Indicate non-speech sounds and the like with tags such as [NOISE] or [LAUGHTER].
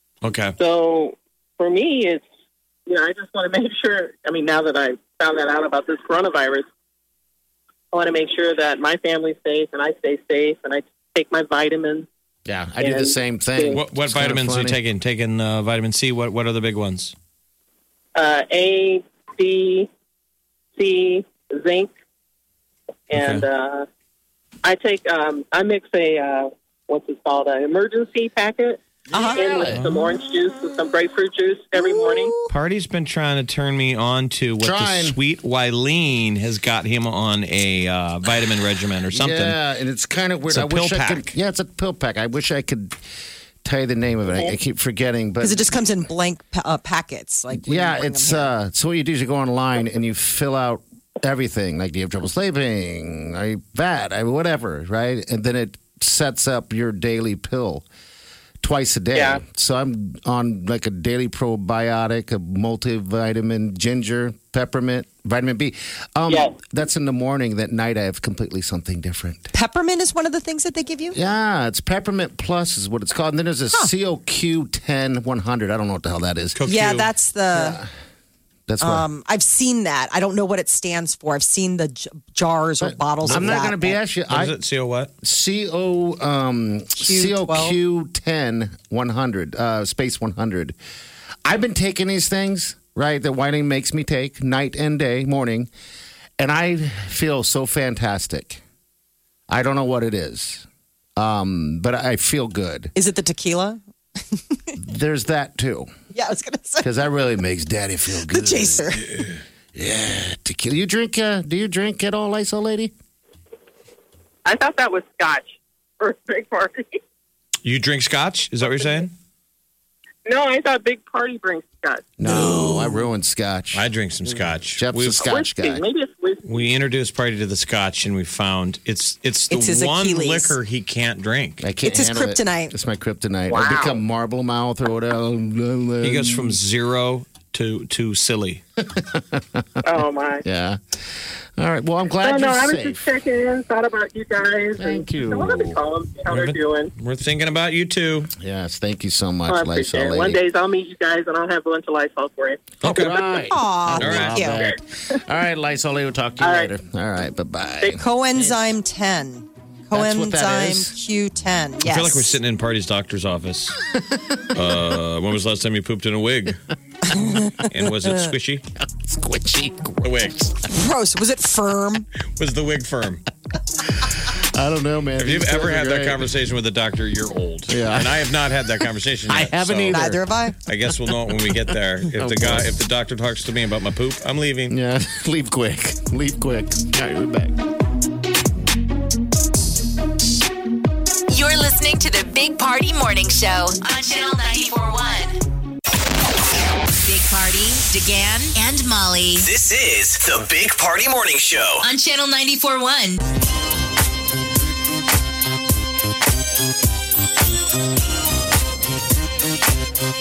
Okay. So for me, it's you know I just want to make [LAUGHS] sure. I mean, now that I found that out about this coronavirus, I want to make sure that my family's safe and I stay safe and I take my vitamins. Yeah, I do the And- same thing. What, what It's kinda vitamins are you funny. taking? Taking uh, vitamin C. What What are the big ones? uh, A, B, C, zinc, and uh, I take um, I mix a uh, what's it called an emergency packet Uh-huh. in with Oh. some orange juice and some grapefruit juice every morning. Party's been trying to turn me on to what Trying. the sweet Wileen has got him on a uh, vitamin regimen or something. Yeah, and it's kind of weird. It's a I wish pill I could. Yeah, it's a pill pack. I wish I could tell you the name of it. I, I keep forgetting, but Because it just comes in blank pa- uh, packets. Like when you yeah, bring them it's here. uh. So what you do is you go online and you fill out everything. Like, do you have trouble sleeping? Are you fat? I whatever, right? And then it sets up your daily pill twice a day. Yeah. So I'm on like a daily probiotic, a multivitamin, ginger, peppermint, vitamin B. Um, That's in the morning. That night I have completely something different. peppermint is one of the things that they give you. Yeah, it's Peppermint Plus is what it's called. And then there's a COQ 10 100. I don't know what the hell that is. Yeah, that's the. That's what. Um, I've seen that. I don't know what it stands for. I've seen the j- jars or bottles. of I'm not that, going to be but- asking. What is it? CO what? CO, um, Q12? COQ 10 100, uh, space 100. I've been taking these things, right, that whining makes me take night and day, morning, and I feel so fantastic. I don't know what it is, um, but I feel good. Is it the tequila? There's that too. Yeah, I was going to say Because that really makes daddy feel the good. chaser. Yeah, tequila. You drink? Uh, do you drink at all, Lysol lady? I thought that was scotch for a big party. [LAUGHS] You drink scotch? Is that what you're saying? No, I thought big party brings scotch. No, I ruined scotch. I drink some scotch. Jeff's We've- a scotch Whiskey. guy. Maybe it's whiskey. [LAUGHS] We introduced Party to the scotch, and we found it's it's the It's his one Achilles. liquor he can't drink. I can't. It's his handle it. kryptonite. It's my kryptonite. Wow. I become marble mouth or whatever. He uh, goes from zero to to silly. Oh my. Yeah. All right. Well, I'm glad Oh, no, you're no, I was safe. just checking in, thought about you guys. Thank and you. I wanted to call them, see how they're doing. We're thinking about you too. Yes. Thank you so much, Oh, I Lysol appreciate it. lady. One day I'll meet you guys and I'll have a bunch of Lysol for you. Okay. Right. Aw, All thank you. right. All right, Lysol lady. We'll talk to you later. All right. Bye bye. Coenzyme 10. That's what that Coenzyme is. Q10. Yes. I feel like we're sitting in Party's [LAUGHS] doctor's office. uh, when was the last time you pooped in a wig? and was it squishy? squishy. The wig. Gross. Was it firm? Was the wig firm? I don't know, man. If you've These ever guys had are that great. conversation with a doctor, you're old. Yeah. And I have not had that [LAUGHS] conversation. I yet, haven't so- either. Neither have I. I guess we'll know it when we get there. [LAUGHS] If Oh, the guy, boy. if the doctor talks to me about my poop, I'm leaving. Yeah. [LAUGHS] Leave quick. Leave quick. All right. We're back. You're listening to the Big Party Morning Show on Channel 941. Big Party, DeGan, and Molly This is the Big Party Morning Show. on Channel 941.